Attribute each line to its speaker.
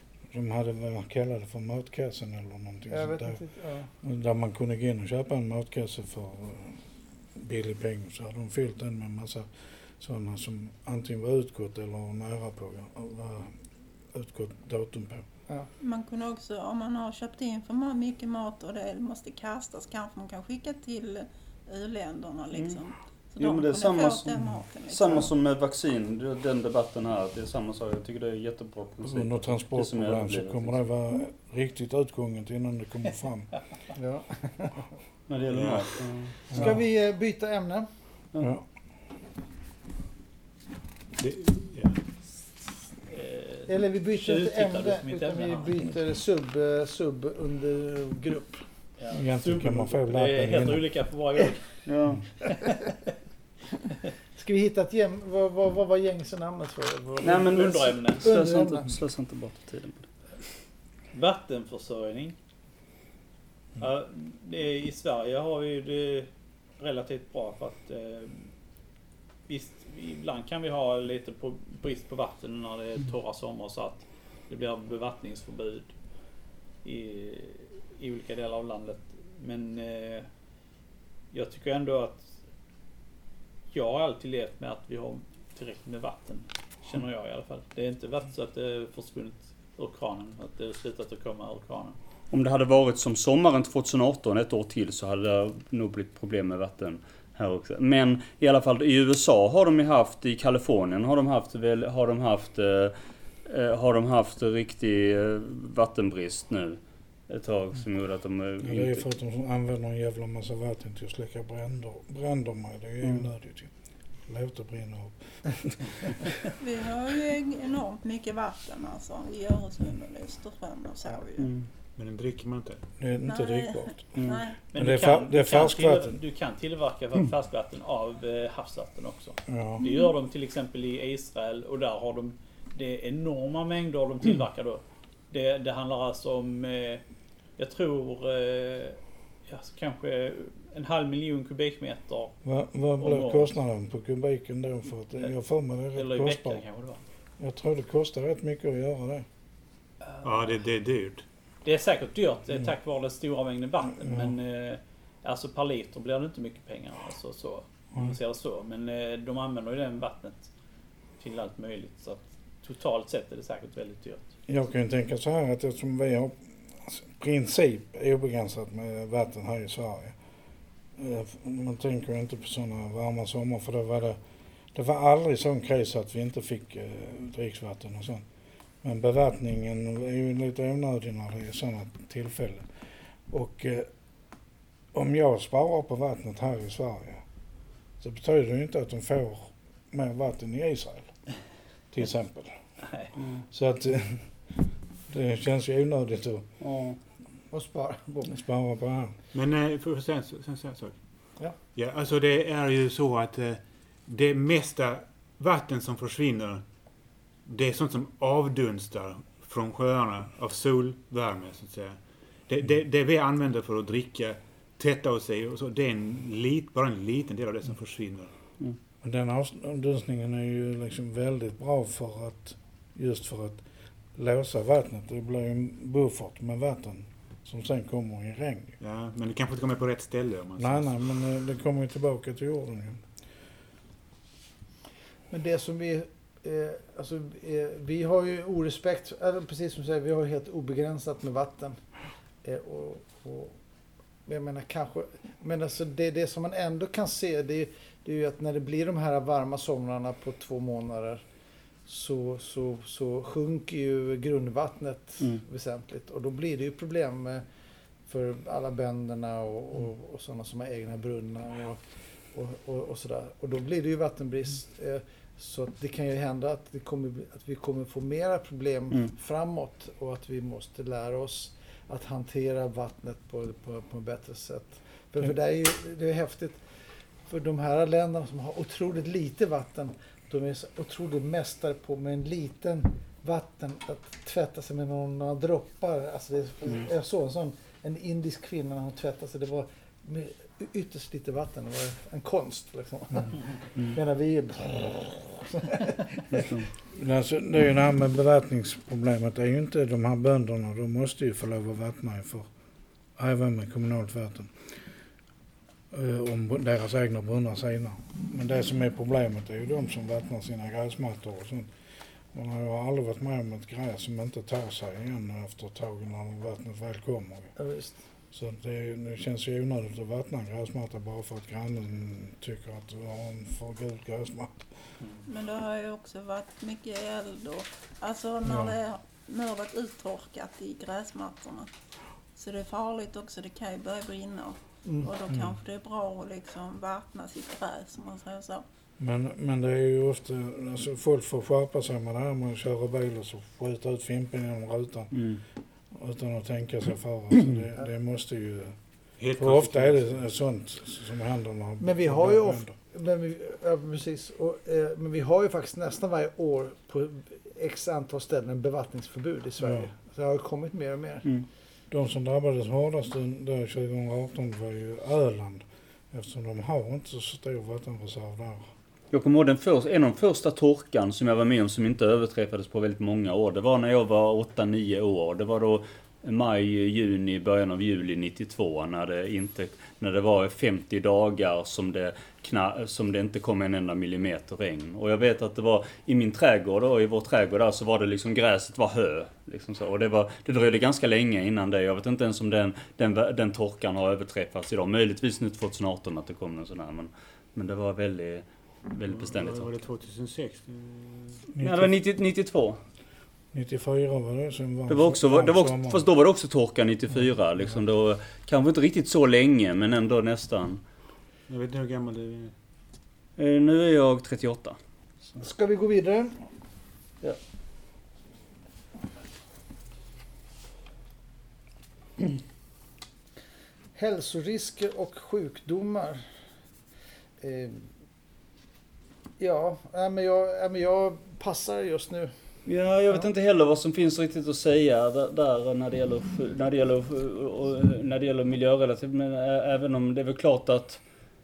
Speaker 1: de hade vad man kallade för matkassen eller någonting
Speaker 2: Jag
Speaker 1: sånt där.
Speaker 2: inte. Ja.
Speaker 1: Där man kunde gå in och köpa en matkasse för eh, billig peng. Så hade de fyllt den med en massa sådana som antingen var utgått eller nära på, var utgått datum på.
Speaker 3: Man kunde också, om man har köpt in för mycket mat och det måste kastas, kanske man kan skicka till u-länderna liksom. Så
Speaker 4: Jo, men det är samma som-
Speaker 3: maten. Liksom.
Speaker 4: Samma som med vaccin, den debatten här. Det är samma sak. Jag tycker det är jättebra princip.
Speaker 1: Under
Speaker 4: Det som är
Speaker 1: transportproblem så kommer det vara riktigt utgånget innan det kommer fram.
Speaker 2: Ja.
Speaker 4: När det gäller
Speaker 5: Ja.
Speaker 4: mat.
Speaker 2: Ska
Speaker 1: Ja.
Speaker 2: vi eh, byta ämne?
Speaker 1: Ja.
Speaker 5: Det, ja.
Speaker 6: Eh,
Speaker 2: Eller vi byter inte ämne,
Speaker 6: på
Speaker 2: utan vi byter sub, eh, sub under grupp.
Speaker 6: ja.
Speaker 1: Egentligen kan man få
Speaker 6: Det är
Speaker 1: lappen
Speaker 6: helt olika för varje gång.
Speaker 4: Ja.
Speaker 2: Ska vi hitta ett gäng, vad, vad, vad var gängse namnet för?
Speaker 4: Nej, men
Speaker 6: Underämne.
Speaker 4: Slösa inte, slösa inte bort tiden på det.
Speaker 6: Vattenförsörjning.
Speaker 1: Mm.
Speaker 6: Ja, det är, I Sverige har vi ju det relativt bra för att eh, visst, ibland kan vi ha lite på, brist på vatten när det är torra somrar så att det blir bevattningsförbud i, i olika delar av landet. Men eh, jag tycker ändå att jag har alltid levt med att vi har tillräckligt med vatten. Känner jag i alla fall. Det är inte varit så att det försvunnit ur kranen, att det har slutat att komma ur kranen.
Speaker 4: Om det hade varit som sommaren 2018, ett år till, så hade det nog blivit problem med vatten här också. Men i alla fall i USA har de ju haft, i Kalifornien har de haft, har de haft, eh, eh, har de haft riktig eh, vattenbrist nu. Ett tag som gjorde att de eh,
Speaker 1: Ja, det är ju
Speaker 4: inte...
Speaker 1: för att de använder en jävla massa vatten till att släcka bränder, bränder med. Det är ju
Speaker 4: Mm.
Speaker 1: onödigt ju. Låt det brinna upp.
Speaker 3: Vi har ju enormt mycket vatten alltså i Öresund och Östersjön och så ju.
Speaker 4: Mm.
Speaker 5: Men den dricker man inte.
Speaker 1: Det är inte drickbart.
Speaker 4: Mm.
Speaker 3: Nej,
Speaker 1: Men det är fa- det är
Speaker 6: du kan
Speaker 1: färskvatten.
Speaker 6: Du kan tillverka färskvatten av eh, havsvatten också.
Speaker 1: Ja.
Speaker 6: Det gör de till exempel i Israel och där har de det är enorma mängder de tillverkar då. Det, det handlar alltså om eh, Jag tror eh, ja, så kanske en halv miljon kubikmeter.
Speaker 1: Vad, vad
Speaker 6: året.
Speaker 1: kostnaden på kubiken då? För att jag får mig det är
Speaker 6: Eller i
Speaker 1: rätt
Speaker 6: veckan
Speaker 1: kostbart.
Speaker 6: kanske det var.
Speaker 1: Jag tror det kostar rätt mycket att göra det.
Speaker 5: Ja, det, det är dyrt.
Speaker 6: Det är säkert dyrt
Speaker 1: Mm.
Speaker 6: tack vare den stora mängden vatten.
Speaker 1: Ja.
Speaker 6: Men eh, alltså per liter blir det inte mycket pengar. Alltså, så, om
Speaker 1: Mm.
Speaker 6: man ser det så. Men eh, de använder ju den vattnet till allt möjligt. Så att totalt sett är det säkert väldigt dyrt.
Speaker 1: Jag kan ju tänka så här att eftersom vi har alltså, i princip obegränsat med vatten här i Sverige. eh, Man tänker inte på sådana varma sommar för då var det, det var aldrig sån kris att vi inte fick eh, dricksvatten och sånt. Men bevattningen är ju lite onödig när det är sådana tillfällen. Och eh, om jag sparar på vattnet här i Sverige så betyder det inte att de får mer vatten i Israel. Till exempel.
Speaker 6: Nej.
Speaker 4: Mm.
Speaker 1: Så att det känns ju onödigt att
Speaker 4: Ja.
Speaker 2: Och spara. Bom.
Speaker 1: spara på det här.
Speaker 5: Men eh, får jag säga en sak?
Speaker 2: Ja.
Speaker 5: Ja, alltså det är ju så att eh, det mesta vatten som försvinner, det är sånt som avdunstar från sjöarna av solvärme, så att säga. Det, det, det vi använder för att dricka, tvätta oss i och så, det är en lit, bara en liten del av det som försvinner.
Speaker 1: Men den avdunstningen är ju liksom väldigt bra för att just för att låsa vattnet. Det blir ju en buffert med vatten som sen kommer i regn.
Speaker 5: Ja, men det kanske inte kommer på rätt ställe om man
Speaker 1: Nej,
Speaker 5: säger
Speaker 1: nej, men eh, det kommer ju tillbaka till jorden ju.
Speaker 2: Men det som vi... Eh, alltså, eh, vi har ju orespekt, eller precis som du säger, vi har helt obegränsat med vatten. Eh, och, och, jag menar kanske, men alltså det, det som man ändå kan se det är, det är ju att när det blir de här varma somrarna på två månader så, så, så sjunker ju grundvattnet
Speaker 4: Mm.
Speaker 2: väsentligt och då blir det ju problem för alla bönderna och, och, och sådana som har egna brunnar och, och, och, sådär. Och då blir det ju vattenbrist. Eh, så det kan ju hända att, det kommer, att vi kommer få mera problem
Speaker 4: Mm.
Speaker 2: framåt och att vi måste lära oss att hantera vattnet på, på, på ett bättre sätt. För, för det är ju det är häftigt. För de här länderna som har otroligt lite vatten, de är så otroligt mästare på med en liten vatten att tvätta sig med några, droppar. Alltså det, är-
Speaker 4: Mm.
Speaker 2: Jag såg en sån, en indisk kvinna när hon tvättade sig, det var med ytterst lite vatten. Det var en konst liksom.
Speaker 4: Mm.
Speaker 2: Medan vi...
Speaker 1: Men Alltså, det är ju det här med bevattningsproblemet. Det är ju inte de här bönderna. De måste ju få lov att vattna för även med kommunalt vatten. Eh, Om deras egna brunnar senare. Men det som är problemet är ju de som vattnar sina gräsmattor och sånt. Man har ju aldrig varit med om ett gräs som inte tar sig igen efter ett tag när vattnet väl kommer.
Speaker 2: Ja, visst.
Speaker 1: Så det, det känns ju onödigt att vattna en gräsmatta bara för att grannen tycker att du har en för gul gräsmatta.
Speaker 3: Men det har ju också varit mycket eld och alltså när
Speaker 1: Ja.
Speaker 3: det nu har varit uttorkat i gräsmattorna. Så det är farligt också, det kan ju börja brinna.
Speaker 2: Mm.
Speaker 3: Och då
Speaker 1: Mm.
Speaker 3: kanske det är bra att liksom vattna sitt gräs om man säger så.
Speaker 1: Men, men det är ju ofta, alltså folk får skärpa sig med det här med att köra bil och så skjuta ut fimpen genom rutan
Speaker 4: Mm.
Speaker 1: utan att tänka sig för. Alltså det, det måste ju,
Speaker 5: Helt
Speaker 1: för ofta är det sånt som händer när
Speaker 2: Men vi har ju ofta-. Men vi, ja, precis. Och, eh, men vi har ju faktiskt nästan varje år på x antal ställen bevattningsförbud i Sverige.
Speaker 1: Ja.
Speaker 2: Så det har ju kommit mer och mer.
Speaker 4: Mm.
Speaker 1: De som drabbades hårdast då 2018 var ju Öland eftersom de har inte så stor vattenreserv där.
Speaker 4: Jag kommer ihåg den först, en av de första torkan som jag var med om som inte överträffades på väldigt många år. Det var när jag var 8-9 år. Det var då maj, juni, början av juli 92 när det, inte, när det var 50 dagar som det, kna, som det inte kom en enda millimeter regn. Och jag vet att det var i min trädgård och i vår trädgård där så var det liksom gräset var hö. Liksom så. Och det, var, det dröjde ganska länge innan det. Jag vet inte ens om den, den, den torkan har överträffats idag. Möjligtvis nu 2018 att det kom en sån här. Men, men det var väldigt, väldigt beständigt.
Speaker 5: Var det 2006?
Speaker 4: Nej, det var 90, 92.
Speaker 1: 94 var det som var
Speaker 4: Det var också, det var fast då var det också torka 94 liksom. Då, kanske inte riktigt så länge, men ändå nästan.
Speaker 5: Jag vet inte hur gammal du är.
Speaker 4: Eh, nu är jag 38.
Speaker 2: Ska vi gå vidare?
Speaker 4: Ja.
Speaker 2: Hälsorisker och sjukdomar. Eh, ja, men jag, men jag passar just nu.
Speaker 4: Ja, jag vet
Speaker 2: Ja.
Speaker 4: inte heller vad som finns riktigt att säga där, där när det gäller, när det gäller, eh, eh, när det gäller miljörelativt. Men även om det är väl klart att